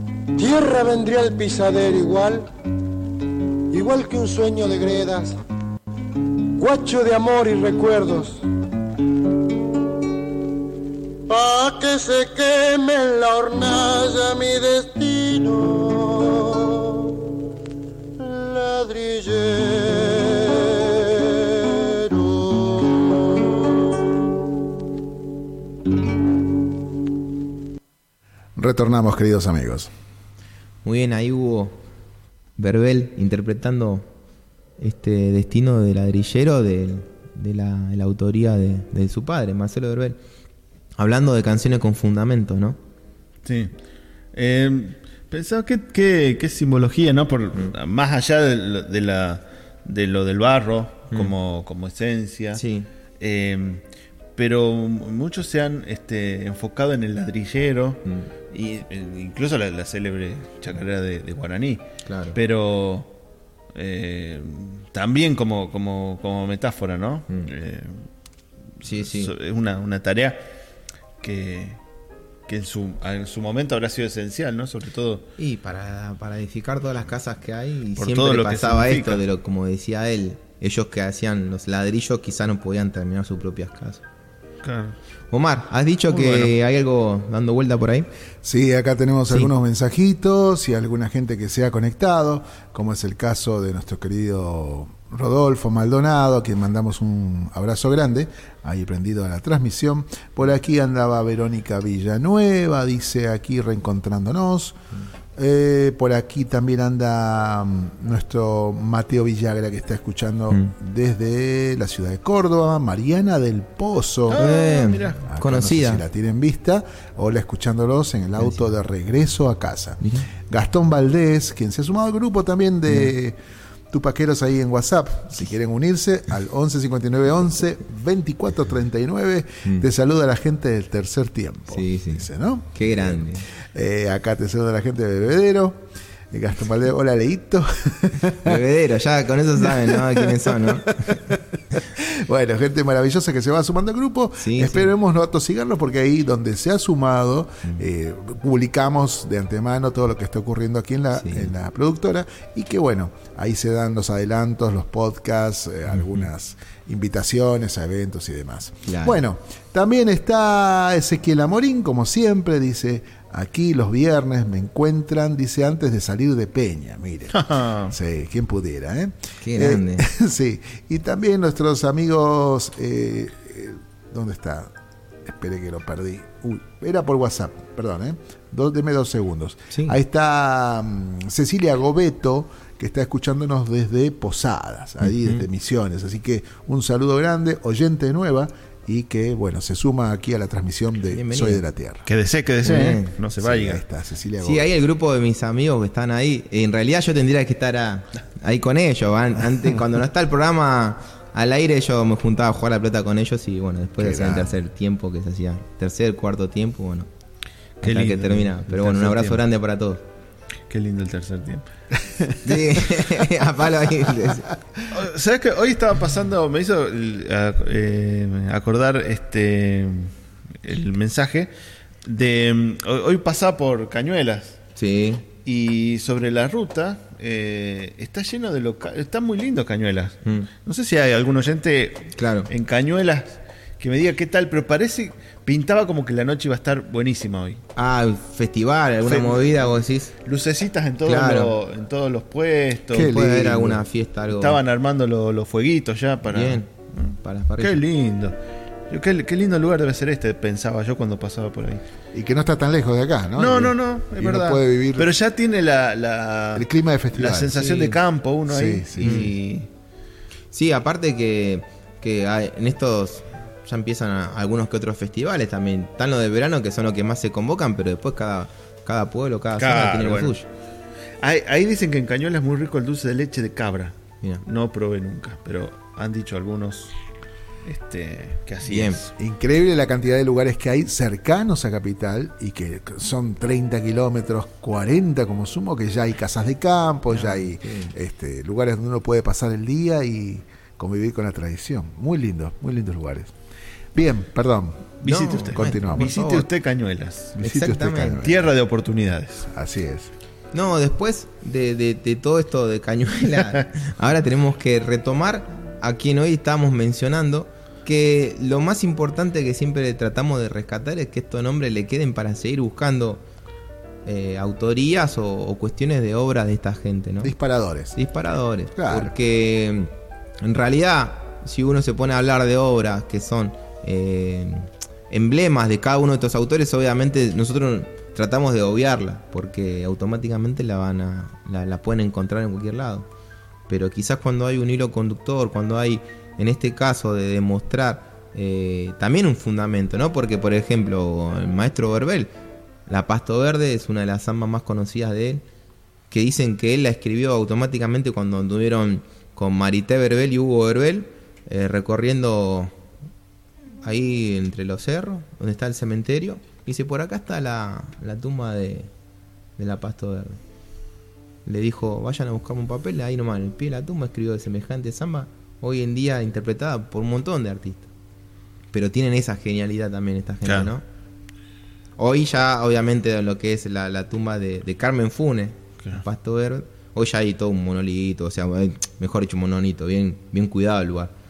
tierra vendría el pisadero igual, igual que un sueño de gredas, guacho de amor y recuerdos. Pa' que se queme en la hornalla mi destino, Retornamos, queridos amigos. Muy bien, ahí hubo Verbel interpretando este destino de ladrillero de la, de la autoría de, de su padre, Marcelo Derbel. Hablando de canciones con fundamentos, ¿no? Sí. Eh, pensaba que, que, que simbología, ¿no? Por, Más allá de, lo- de la, de lo del barro como, como esencia. Sí. Eh, pero muchos se han este, enfocado en el ladrillero y eh, incluso la, la célebre chacarera de, de Guaraní. Claro. Pero eh, también como, como, como metáfora, ¿no? Eh, Sí, sí. es una, una tarea que, que en, su, en su momento habrá sido esencial, ¿no? Sobre todo. Y para, para edificar todas las casas que hay, y Por siempre todo lo que pasaba significa. esto, de lo como decía él, ellos que hacían los ladrillos quizá no podían terminar sus propias casas. Omar, has dicho Muy que bueno. hay algo dando vuelta por ahí. Sí, acá tenemos Sí. algunos mensajitos y alguna gente que se ha conectado, como es el caso de nuestro querido Rodolfo Maldonado, a quien mandamos un abrazo grande, ahí prendido a la transmisión. Por aquí andaba Verónica Villanueva, dice aquí reencontrándonos. Eh, por aquí también anda mm, nuestro Mateo Villagra que está escuchando desde la ciudad de Córdoba, Mariana del Pozo. Eh, mira. Conocida. No sé si la tiene en vista. Hola, escuchándolos en el auto de regreso a casa. Gastón Valdés, quien se ha sumado al grupo también de tupaqueros ahí en WhatsApp. Si quieren unirse al 11 59 11 24 39. Te saluda la gente del tercer tiempo. Sí, sí. Dice, ¿no? Qué grande. Eh, acá te saluda la gente de Bebedero. Eh, Gastón Valdés, hola Leito. Bebedero, ya con eso saben, ¿no? ¿Quiénes son, no? Bueno, gente maravillosa que se va sumando al grupo. Sí, Esperemos no atosigarlo porque ahí donde se ha sumado, eh, publicamos de antemano todo lo que está ocurriendo aquí en la, Sí. en la productora. Y que bueno, ahí se dan los adelantos, los podcasts, eh, algunas invitaciones a eventos y demás. Claro. Bueno, también está Ezequiel Amorín, como siempre, dice. Aquí los viernes me encuentran, dice, antes de salir de Peña, mire. Sí, quien pudiera, ¿eh? Qué Eh, grande. sí, y también nuestros amigos. eh, eh, ¿Dónde está? Espere que lo perdí. Uy, era por WhatsApp, perdón, ¿eh? Dos, deme dos segundos. Sí. Ahí está mm, Cecilia Gobeto, que está escuchándonos desde Posadas, ahí desde Misiones. Así que un saludo grande, oyente nueva, y que, bueno, se suma aquí a la transmisión de. Soy de la Tierra. Quédese, quédese. ¿eh? no se Sí, vaya. ahí está, Cecilia Sí, hay el grupo de mis amigos que están ahí. En realidad yo tendría que estar a- ahí con ellos. An- Antes, cuando no está el programa al aire, yo me juntaba a jugar la pelota con ellos y bueno, después de hacer el tercer tiempo que se hacía, tercer, cuarto tiempo, bueno, Qué hasta que lindo, termina. el Pero bueno, un abrazo tiempo. grande para todos. Qué lindo el tercer tiempo. Sí, a palo ahí. ¿Sabes que Hoy estaba pasando, me hizo a- eh, acordar este el mensaje de mm, hoy, hoy pasaba por Cañuelas Sí, y sobre la ruta eh, está lleno de locales, está muy lindo Cañuelas. Mm. No sé si hay algún oyente claro. en Cañuelas que me diga qué tal, pero parece pintaba como que la noche iba a estar buenísima hoy. Ah, festival, alguna Fe- movida, vos decís. Lucecitas en todos Claro. los en todos los puestos. Qué Puede haber alguna fiesta, algo. Estaban armando lo- los fueguitos ya para Bien, para las. Qué lindo. Yo, Qué, qué lindo lugar debe ser este, pensaba yo cuando pasaba por ahí. Y que no está tan lejos de acá, ¿no? No, Y- no, no, es y uno verdad. puede vivir Pero ya tiene la, la, el clima de festival. la sensación Sí. de campo uno Sí, ahí. sí, y Sí, aparte que, que hay- en estos ya empiezan a- algunos que otros festivales también. Están los de verano que son los que más se convocan, pero después cada, cada pueblo, cada zona Claro, tiene lo bueno. suyo. ahí, ahí dicen que en Cañuelas es muy rico el dulce de leche de cabra. Mira. No probé nunca, pero han dicho algunos este, que así Bien. es. Increíble la cantidad de lugares que hay cercanos a Capital y que son 30 kilómetros, 40 como sumo, que ya hay casas de campo, ya hay este, lugares donde uno puede pasar el día y convivir con la tradición. Muy lindo, muy lindos lugares. Bien, perdón. Visite No, usted. continuamos. Visite usted Cañuelas. Visite usted. Cañuelas. Tierra de oportunidades. Así es. No, después de, de- de todo esto de Cañuela, ahora tenemos que retomar a quien hoy estábamos mencionando, que lo más importante que siempre tratamos de rescatar es que estos nombres le queden para seguir buscando eh, autorías o, o cuestiones de obras de esta gente, ¿no? Disparadores. Disparadores. Claro. Porque en realidad, si uno se pone a hablar de obras que son eh, emblemas de cada uno de estos autores, obviamente nosotros tratamos de obviarla, porque automáticamente la van a, la, pueden encontrar en cualquier lado. Pero quizás cuando hay un hilo conductor, cuando hay en este caso de demostrar eh, también un fundamento, ¿no? Porque, por ejemplo, el maestro Verbel, La Pasto Verde es una de las zambas más conocidas de él, que dicen que él la escribió automáticamente cuando anduvieron con Marité Verbel y Hugo Verbel, eh, recorriendo ahí entre los cerros, donde está el cementerio. Y dice, por acá está la, la tumba de, de la Pasto Verde. Le dijo, vayan a buscar un papel, ahí nomás, en el pie de la tumba escribió de semejante samba, hoy en día interpretada por un montón de artistas. Pero tienen esa genialidad también esta gente, Claro. ¿no? Hoy ya, obviamente, lo que es la, la tumba de, de Carmen Funes, Claro. Pasto Verde, hoy ya hay todo un monolito, o sea, eh, mejor dicho, un monolito, bien, bien cuidado el lugar.